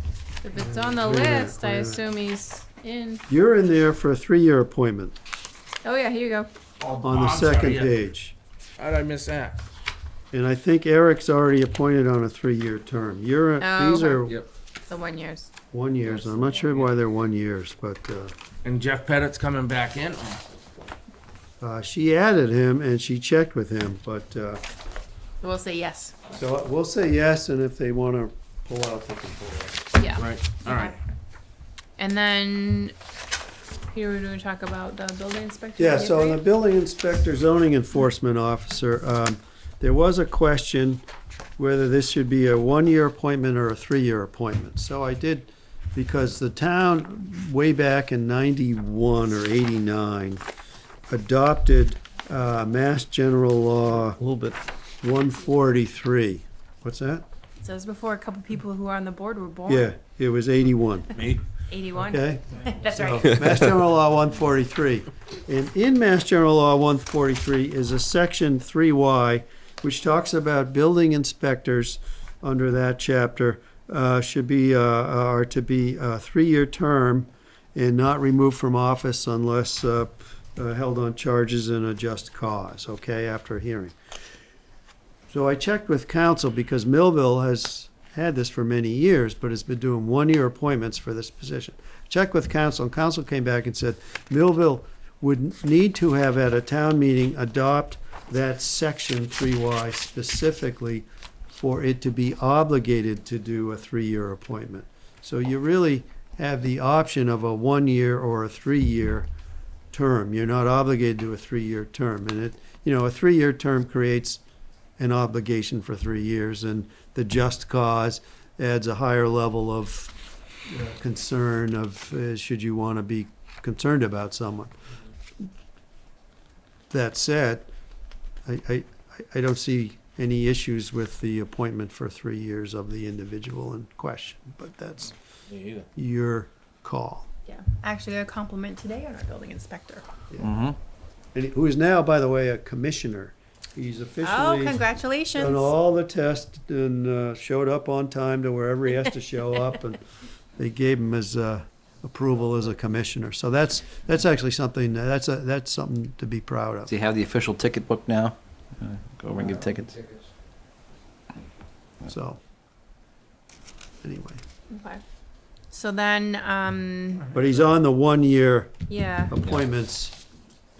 If it's on the Wait a minute, list, I wait a minute. assume he's in. You're in there for a three-year appointment Oh yeah, here you go. Oh, on the second page, How'd I miss that? and I think Eric's already appointed on a three-year term. You're Oh, these okay. are Yep. The one years. one years. I'm not sure why they're one years, but uh, And Jeff Pettit's coming back in. Oh, uh, she added him and she checked with him. But uh, We'll say yes. so we'll say yes, and if they want to pull out, they can pull out. Yeah. Right. All right. And then here we're going to talk about the building inspector. Yeah, so on the right? building inspector, zoning enforcement officer, um, there was a question whether this should be a one-year appointment or a three-year appointment. So I did, because the town way back in ninety-one or eighty-nine adopted, uh, Mass General Law. A little bit. One forty-three. What's that? It says before a couple people who are on the board were born. Yeah, it was eighty-one, Me. 81. okay? That's right. Mass General Law 143. And in Mass General Law 143 is a section 3Y, which talks about building inspectors under that chapter uh, should be, uh, are to be a three-year term and not removed from office unless uh, uh, held on charges in a just cause, okay, after a hearing. So I checked with council because Millville has had this for many years, but has been doing one-year appointments for this position. Checked with council, and council came back and said Millville would need to have at a town meeting adopt that section three Y specifically for it to be obligated to do a three-year appointment. So you really have the option of a one-year or a three-year term. You're not obligated to a three-year term, and it, you know, a three-year term creates an obligation for three years, and the just cause adds a higher level of uh, concern of, uh, should you want to be concerned about someone. That said, I, I, I don't see any issues with the appointment for three years of the individual in question, but that's Me either. your call. Yeah. Actually, got a compliment today on our building inspector. And he- who is now, by the way, a commissioner. He's Oh, officially congratulations. done all the tests and uh, showed up on time to wherever he has to show up, and they gave him his uh, approval as a commissioner. So that's that's actually something that's a, that's something to be proud of. Does he have the official ticket book now? Uh, go over and give tickets. So anyway, Okay. So then, um, but he's on the one year yeah. appointments